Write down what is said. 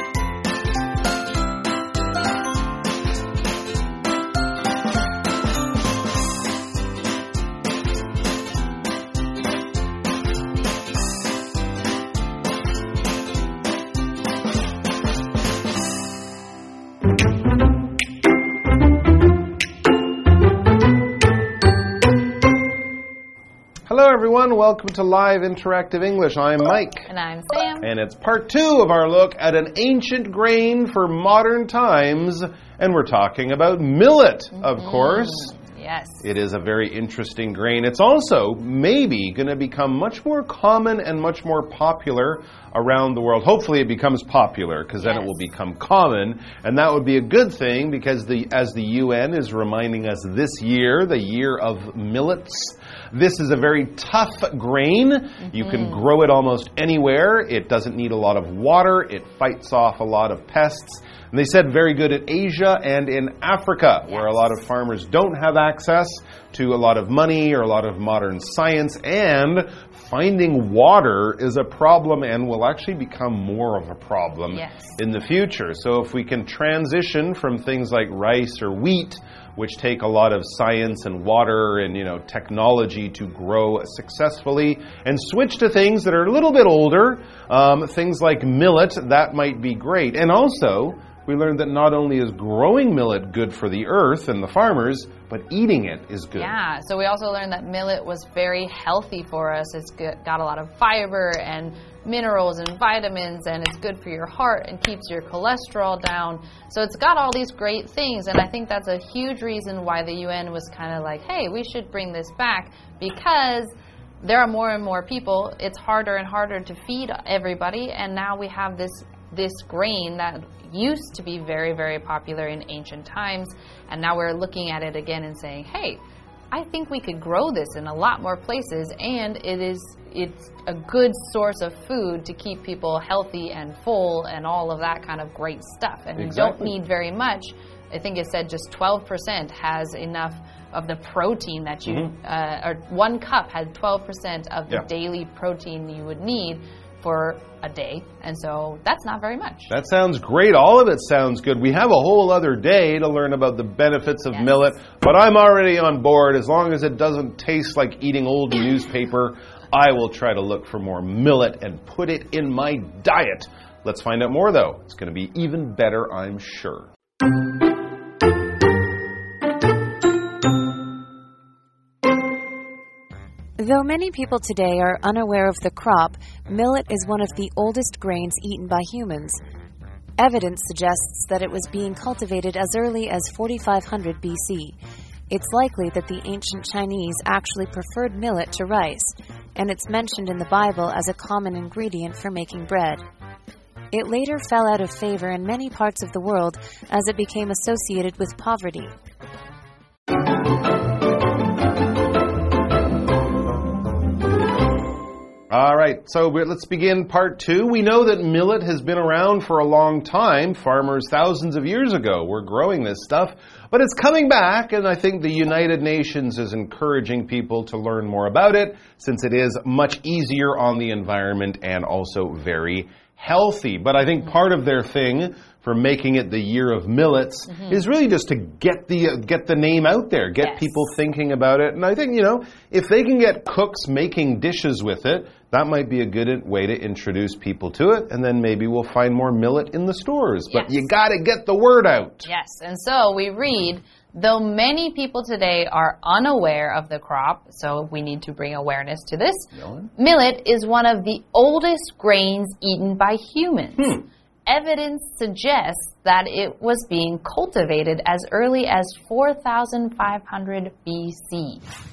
everyone. Welcome to Live Interactive English. I'm Mike. And I'm Sam. And it's part two of our look at an ancient grain for modern times. And we're talking about millet, of mm-hmm. course. Yes. It is a very interesting grain. It's also maybe going to become much more common and much more popular around the world. Hopefully, it becomes popular because then it will become common, and that would be a good thing because the as the UN is reminding us this year, the year of millets. This is a very tough grain. You can mm-hmm. grow it almost anywhere. It doesn't need a lot of water. It fights off a lot of pests. And they said very good in Asia and in Africa, where a lot of farmers don't have access to a lot of money or a lot of modern science, and finding water is a problem and will actually become more of a problem Yes. in the future. So if we can transition from things like rice or wheat, which take a lot of science and water and you know technology to grow successfully, and switch to things that are a little bit older, um, things like millet, that might be great. And also, we learned that not only is growing millet good for the earth and the farmers, but eating it is good. Yeah, so we also learned that millet was very healthy for us. It's got a lot of fiber and minerals and vitamins, and it's good for your heart and keeps your cholesterol down. So it's got all these great things, and I think that's a huge reason why the UN was kind of like, hey, we should bring this back because there are more and more people. It's harder and harder to feed everybody, and now we have this this grain that used to be very very popular in ancient times, and now we're looking at it again and saying, hey. I think we could grow this in a lot more places, and it is it's a good source of food to keep people healthy and full and all of that kind of great stuff. And you don't need very much. I think it said just 12% has enough of the protein that you, uh, or one cup has 12% of the Yeah. daily protein you would need for a day. And so that's not very much. That sounds great. All of it sounds good. We have a whole other day to learn about the benefits of Yes. millet, but I'm already on board. As long as it doesn't taste like eating old newspaper, I will try to look for more millet and put it in my diet. Let's find out more, though. It's going to be even better, I'm sure. Though many people today are unaware of the crop, millet is one of the oldest grains eaten by humans. Evidence suggests that it was being cultivated as early as 4500 BC. It's likely that the ancient Chinese actually preferred millet to rice, and it's mentioned in the Bible as a common ingredient for making bread. It later fell out of favor in many parts of the world as it became associated with poverty. All right, so let's begin part two. We know that millet has been around for a long time. Farmers thousands of years ago were growing this stuff, but it's coming back, and I think the United Nations is encouraging people to learn more about it since it is much easier on the environment and also very healthy. But I think part of their thing for making it the year of millets is really just to get the uh, get the name out there, get Yes. people thinking about it. And I think, you know, if they can get cooks making dishes with it, that might be a good way to introduce people to it. And then maybe we'll find more millet in the stores. But Yes. you got to get the word out. Yes, and so we read, though many people today are unaware of the crop, so we need to bring awareness to this. Millet is one of the oldest grains eaten by humans. Evidence suggests that it was being cultivated as early as 4500 BC.